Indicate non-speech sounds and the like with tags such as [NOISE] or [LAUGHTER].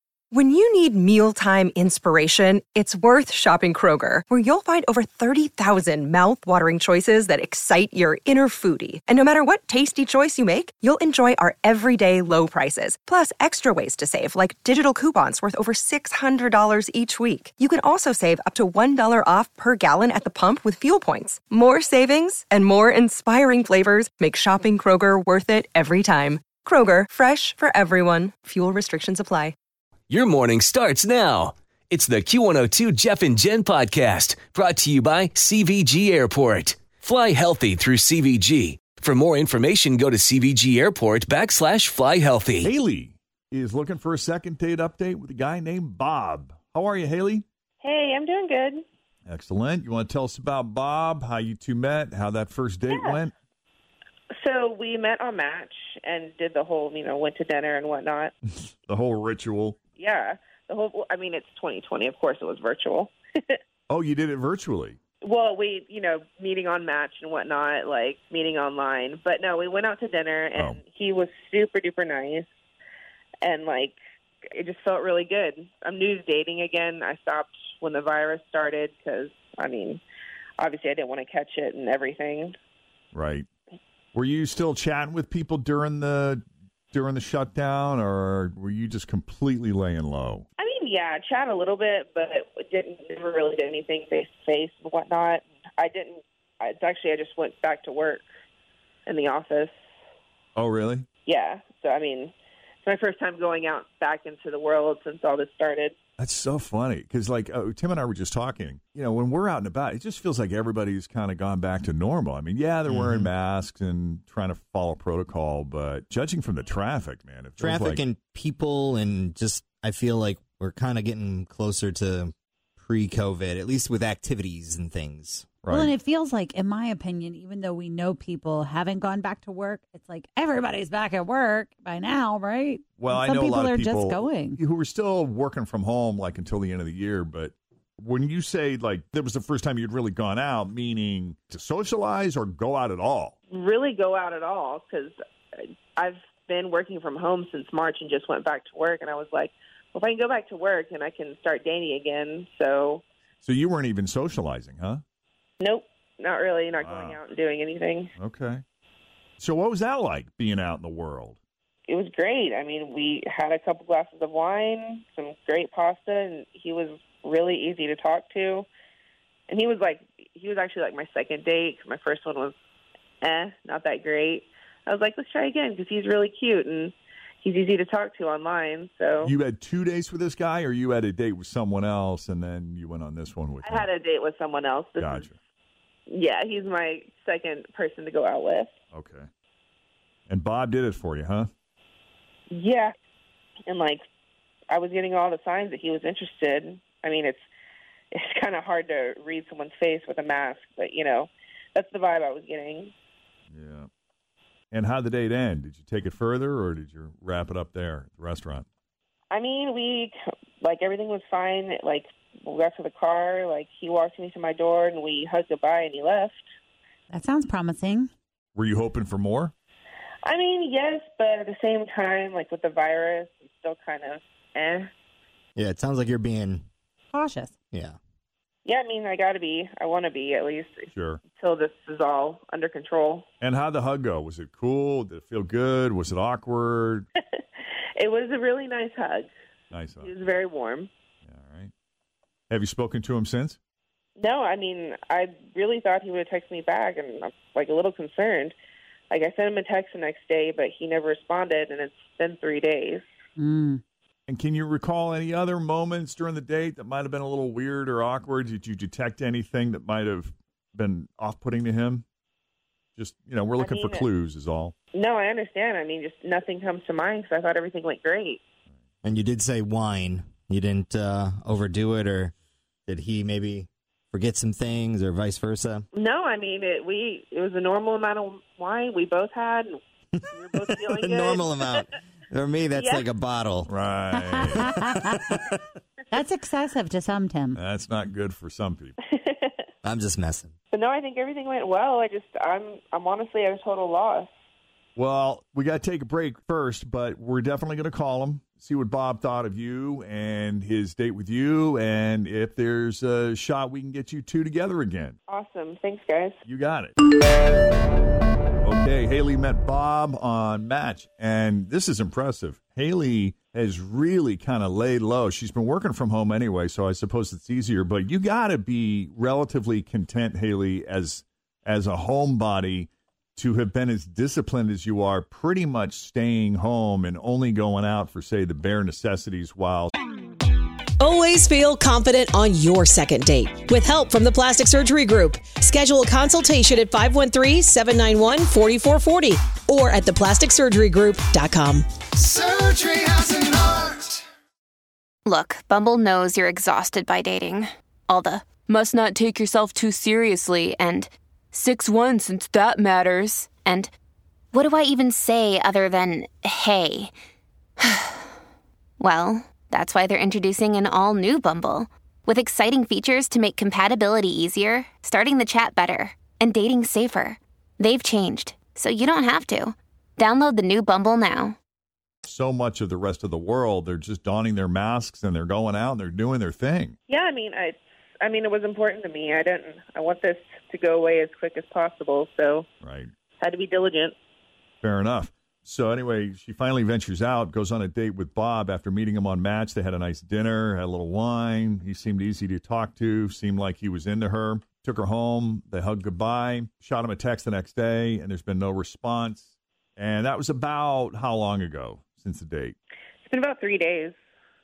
When you need mealtime inspiration, it's worth shopping Kroger, where you'll find over 30,000 mouthwatering choices that excite your inner foodie. And no matter what tasty choice you make, you'll enjoy our everyday low prices, plus extra ways to save, like digital coupons worth over $600 each week. You can also save up to $1 off per gallon at the pump with fuel points. More savings and more inspiring flavors make shopping Kroger worth it every time. Kroger, fresh for everyone. Fuel restrictions apply. Your morning starts now. It's the Q102 Jeff and Jen podcast brought to you by CVG Airport. Fly healthy through CVG. For more information, go to CVG Airport backslash fly healthy. Haley is looking for a second date update with a guy named Bob. How are you, Haley? Hey, I'm doing good. Excellent. You want to tell us about Bob, how you two met, how that first date went? So we met on Match and did the whole, you know, went to dinner and whatnot. The whole ritual. Yeah, the whole. I mean, it's 2020. Of course, it was virtual. Oh, you did it virtually. Well, we, you know, meeting on Match and whatnot, like meeting online. But no, we went out to dinner and Oh. he was super duper nice, and like it just felt really good. I'm new to dating again. I stopped when the virus started because, I mean, obviously I didn't want to catch it and everything. Right. Were you still chatting with people during the during the shutdown or were you just completely laying low? I mean, yeah, chat a little bit, but it didn't never really did anything face to face and whatnot. I didn't. I, it's actually, I just went back to work in the office. Oh, really? Yeah, so I mean, it's my first time going out back into the world since all this started. That's so funny because, like, uh, Tim and I were just talking. You know, when we're out and about, it just feels like everybody's kind of gone back to normal. I mean, yeah, they're wearing Mm-hmm. masks and trying to follow protocol, but judging from the traffic, man, it feels traffic like, and people and just I feel like we're kind of getting closer to pre-COVID, at least with activities and things. right. Well, and it feels like, in my opinion, even though we know people haven't gone back to work, it's like everybody's back at work by now, right? Well, And I some know people a lot are of people just going. who were still working from home, like until the end of the year. But when you say like that was the first time you'd really gone out, meaning to socialize or go out at all, Really go out at all because I've been working from home since March and just went back to work, and I was like, well, if I can go back to work and I can start dating again, so so you weren't even socializing, huh? nope, not really, not going Wow. out and doing anything. Okay. So what was that like being out in the world? it was great. I mean, we had a couple glasses of wine, some great pasta, and he was really easy to talk to. And he was like, he was actually like my second date. 'cause My first one was, eh, not that great. I was like, let's try again because he's really cute and he's easy to talk to online. So You had two dates with this guy, or you had a date with someone else, and then you went on this one with. I had him? a date with someone else. This is- Gotcha. yeah, he's my second person to go out with. Okay. And Bob did it for you, huh? Yeah. And like I was getting all the signs that he was interested. I mean, it's [LAUGHS] it's kind of hard to read someone's face with a mask, but you know, that's the vibe I was getting. Yeah. And how would the date end? Did you take it further, or did you wrap it up there at the restaurant? I mean, we like everything was fine. Like we got to the car, like he walked me to my door and we hugged goodbye and he left. That sounds promising. Were you hoping for more? I mean, yes, but at the same time, like with the virus, it's still kind of eh. Yeah, it sounds like you're being Cautious. yeah. Yeah, I mean, I got to be. I want to be at least Sure. until this is all under control. And how the hug go? Was it cool? Did it feel good? Was it [LAUGHS] awkward? It was a really nice hug. Nice. Hug. He Yeah, was very warm. all right. Have you spoken to him since? No, I mean, I really thought he would have texted me back, and I'm like a little concerned. Like I sent him a text the next day, but he never responded, and it's been three days. Mm. And can you recall any other moments during the date that might have been a little weird or awkward? Did you detect anything that might have been off-putting to him? Just you know, we're I looking for mean- clues, is all. No, I understand. I mean, just nothing comes to mind because I thought everything went great. And you did say wine. You didn't uh, overdo it, or did he maybe forget some things, or vice versa? No, I mean it. We it was a normal amount of wine we both had. and We were both feeling the good. normal amount. For me, that's Yeah. like a bottle. Right. [LAUGHS] That's excessive to some, Tim. That's not good for some people. I'm just messing. [LAUGHS] But no, I think everything went well. I just I'm I'm honestly at a total loss. Well, we got to take a break first, but we're definitely going to call him, see what Bob thought of you and his date with you, and if there's a shot we can get you two together again. Awesome. Thanks, guys. You got it. Okay, Haley met Bob on Match, and this is impressive. Haley has really kind of laid low. She's been working from home anyway, so I suppose it's easier. But you got to be relatively content, Haley, as as a homebody, to have been as disciplined as you are, pretty much staying home and only going out for say the bare necessities while Always feel confident on your second date. With help from the Plastic Surgery Group, schedule a consultation at 513 791 4440 or at theplasticsurgerygroup.com. Surgery has an art. Look, Bumble knows you're exhausted by dating. All the must not take yourself too seriously and 6 1 since that matters. And what do I even say other than hey? [SIGHS] well, that's why they're introducing an all new Bumble with exciting features to make compatibility easier, starting the chat better, and dating safer. They've changed, so you don't have to. Download the new Bumble now. so much of the rest of the world, they're just donning their masks and they're going out and they're doing their thing. Yeah, I mean I I mean it was important to me. I didn't I want this to go away as quick as possible, so Right. had to be diligent. Fair enough. So anyway, she finally ventures out, goes on a date with Bob after meeting him on Match. They had a nice dinner, had a little wine. He seemed easy to talk to, seemed like he was into her. Took her home, they hugged goodbye, shot him a text the next day, and there's been no response. And that was about how long ago since the date? It's been about three days.